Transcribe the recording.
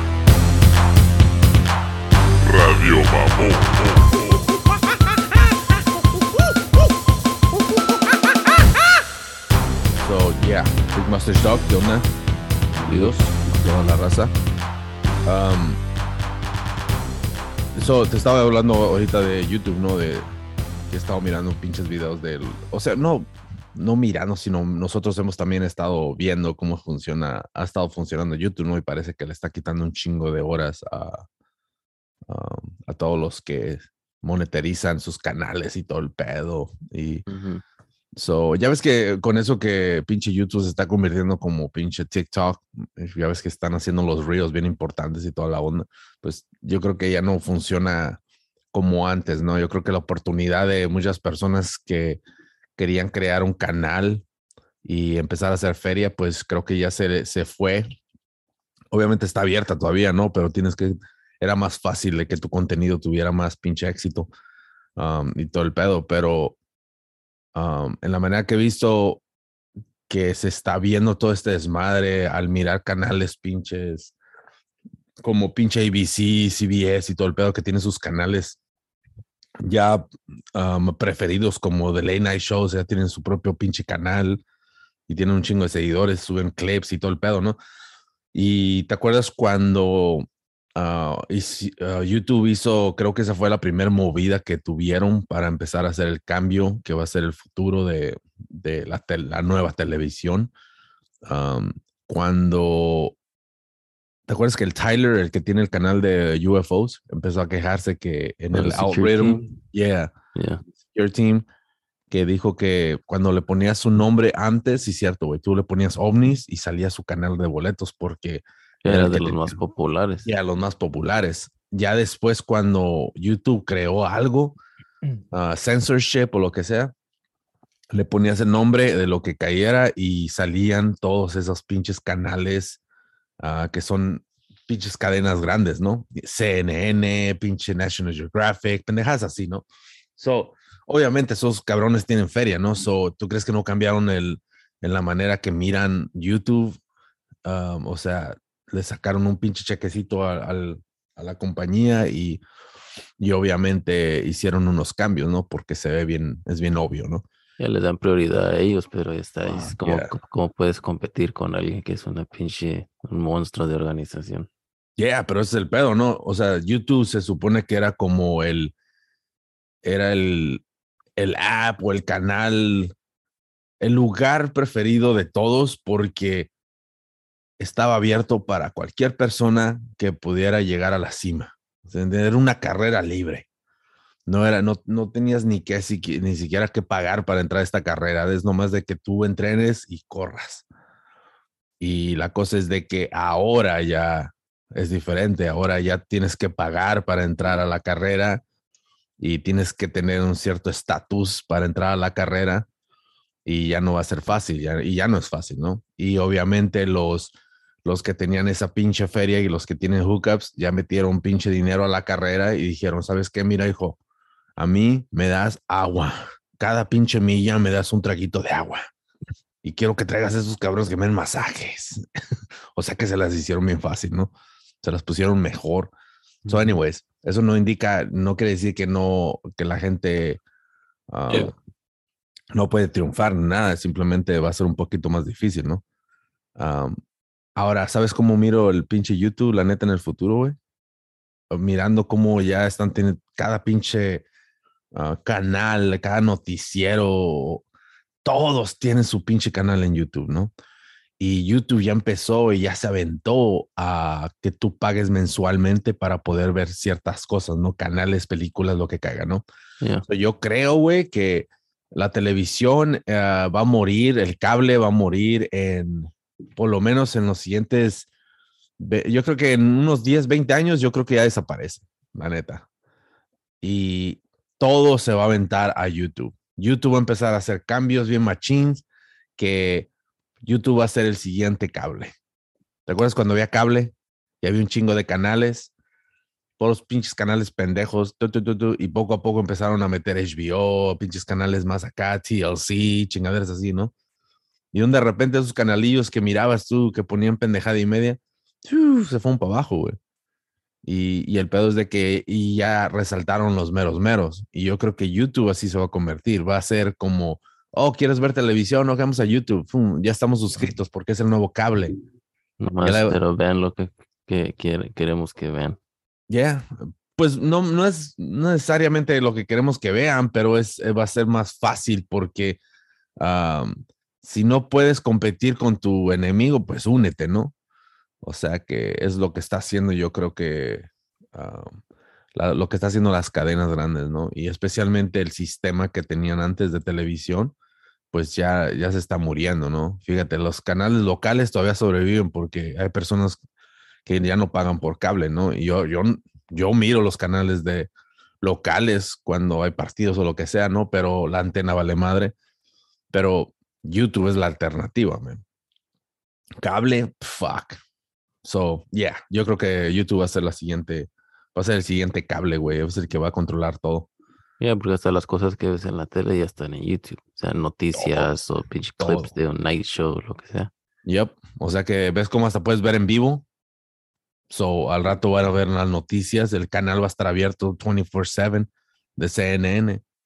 Radio Mamón. Yeah, Big Master Dog, ¿qué onda? Bienvenidos, toda la raza. Um, so, te estaba hablando ahorita de YouTube, ¿no? De que he estado mirando pinches videos del. O sea, no, no mirando, sino nosotros hemos también estado viendo cómo funciona, ha estado funcionando YouTube, ¿no? Y parece que le está quitando un chingo de horas a, um, a todos los que monetarizan sus canales y todo el pedo. Y. So, ya ves que con eso que pinche YouTube se está convirtiendo como pinche TikTok, ya ves que están haciendo los reels bien importantes y toda la onda, pues yo creo que ya no funciona como antes, ¿no? Yo creo que la oportunidad de muchas personas que querían crear un canal y empezar a hacer feria, pues creo que ya se, se fue. Obviamente está abierta todavía, ¿no? Pero tienes que, era más fácil de que tu contenido tuviera más pinche éxito y todo el pedo, pero en la manera que he visto que se está viendo todo este desmadre al mirar canales pinches como pinche ABC, CBS y todo el pedo que tiene sus canales ya um, preferidos como The Late Night Shows, ya tienen su propio pinche canal y tienen un chingo de seguidores, suben clips y todo el pedo, ¿no? Y te acuerdas cuando hici- ah, YouTube hizo, creo que esa fue la primera movida que tuvieron para empezar a hacer el cambio que va a ser el futuro de, de la, la nueva televisión. Um, cuando, ¿te acuerdas que el Tyler, el que tiene el canal de UFOs, empezó a quejarse que en El el Team. yeah, Yeah. Secure Team, que dijo que cuando le ponías su nombre antes, sí, cierto, güey, tú le ponías ovnis y salía su canal de boletos porque Era de los más populares. ya los más populares. Ya después, cuando YouTube creó algo, ah, censorship o lo que sea, le ponías el nombre de lo que cayera y salían todos esos pinches canales ah, que son pinches cadenas grandes, ¿no? CNN, pinche National Geographic, pendejas así, ¿no? So, obviamente esos cabrones tienen feria, ¿no? So, ¿tú crees que no cambiaron el, en la manera que miran YouTube? Um, o sea, le sacaron un pinche chequecito a, al- a la compañía y, y obviamente hicieron unos cambios, ¿no? Porque se ve bien, es bien obvio, ¿no? Ya le dan prioridad a ellos, pero está, Ah, es como, yeah. cómo puedes competir con alguien que es una pinche, un monstruo de organización. Yeah, pero ese es el pedo, ¿no? O sea, YouTube se supone que era como el, era el, el app o el canal, el lugar preferido de todos porque estaba abierto para cualquier persona que pudiera llegar a la cima. O sea, Era una carrera libre. No era, no, no tenías ni que ni siquiera que pagar para entrar a esta carrera. Es nomás de que tú entrenes y corras. Y la cosa es de que ahora ya es diferente. Ahora ya tienes que pagar para entrar a la carrera y tienes que tener un cierto estatus para entrar a la carrera y ya no va a ser fácil ya, y ya no es fácil, ¿no? Y obviamente los, los que tenían esa pinche feria y los que tienen hookups ya metieron pinche dinero a la carrera y dijeron, ¿sabes qué? Mira, hijo, a mí me das agua. Cada pinche milla me das un traguito de agua. Y quiero que traigas esos cabrones que me den masajes. o sea que se las hicieron bien fácil, ¿no? Se las pusieron mejor. So, anyways, eso no indica, no quiere decir que no, que la gente ah, Yeah. no puede triunfar, nada, simplemente va a ser un poquito más difícil, ¿no? Ahora, ¿sabes cómo miro el pinche YouTube, la neta, en el futuro, güey? Mirando cómo ya están teniendo cada pinche ah, canal, cada noticiero, todos tienen su pinche canal en YouTube, ¿no? Y YouTube ya empezó y ya se aventó a que tú pagues mensualmente para poder ver ciertas cosas, ¿no? Canales, películas, lo que caiga, ¿no? Yeah. So, Yo creo, güey, que la televisión eh, va a morir, el cable va a morir en, por lo menos en los siguientes, yo creo que en unos 10, 20 años, yo creo que ya desaparece, la neta. Y todo se va a aventar a YouTube. YouTube va a empezar a hacer cambios bien machines que YouTube va a ser el siguiente cable. ¿Te acuerdas cuando había cable y había un chingo de canales? Todos los pinches canales pendejos, tu, y poco a poco empezaron a meter HBO, pinches canales más acá, TLC, chingaderas así, ¿no? Y donde de repente esos canalillos que mirabas tú, que ponían pendejada y media, se fueron para abajo, güey. Y, y el pedo es de que y ya resaltaron los meros meros. Y yo creo que YouTube así se va a convertir. Va a ser como, oh, ¿quieres ver televisión? No, vamos a YouTube. Fum, ya estamos suscritos porque es el nuevo cable. Nomás, la- pero vean lo que, que queremos que vean. Ya, pues no, no es no necesariamente lo que queremos que vean, pero es, eh, va a ser más fácil porque am, si no puedes competir con tu enemigo, pues únete, ¿no? O sea que es lo que está haciendo, yo creo que la- lo que está haciendo las cadenas grandes, ¿no? Y especialmente el sistema que tenían antes de televisión, pues ya, ya se está muriendo, ¿no? Fíjate, los canales locales todavía sobreviven porque hay personas que ya no pagan por cable, ¿no? Y yo, yo, yo miro los canales de locales cuando hay partidos o lo que sea, ¿no? Pero la antena vale madre. Pero YouTube es la alternativa, man. Cable, fuck. So, yeah, yo creo que YouTube va a ser la siguiente, va a ser el siguiente cable, güey. Va a ser el que va a controlar todo. Ya, porque hasta las cosas que ves en la tele ya están en YouTube. O sea, noticias o pinche clips todo. de un night show, lo que sea. Yep. O sea que ves cómo hasta puedes ver en vivo. So, al rato van a ver las noticias. El canal va a estar abierto 24/7 de CNN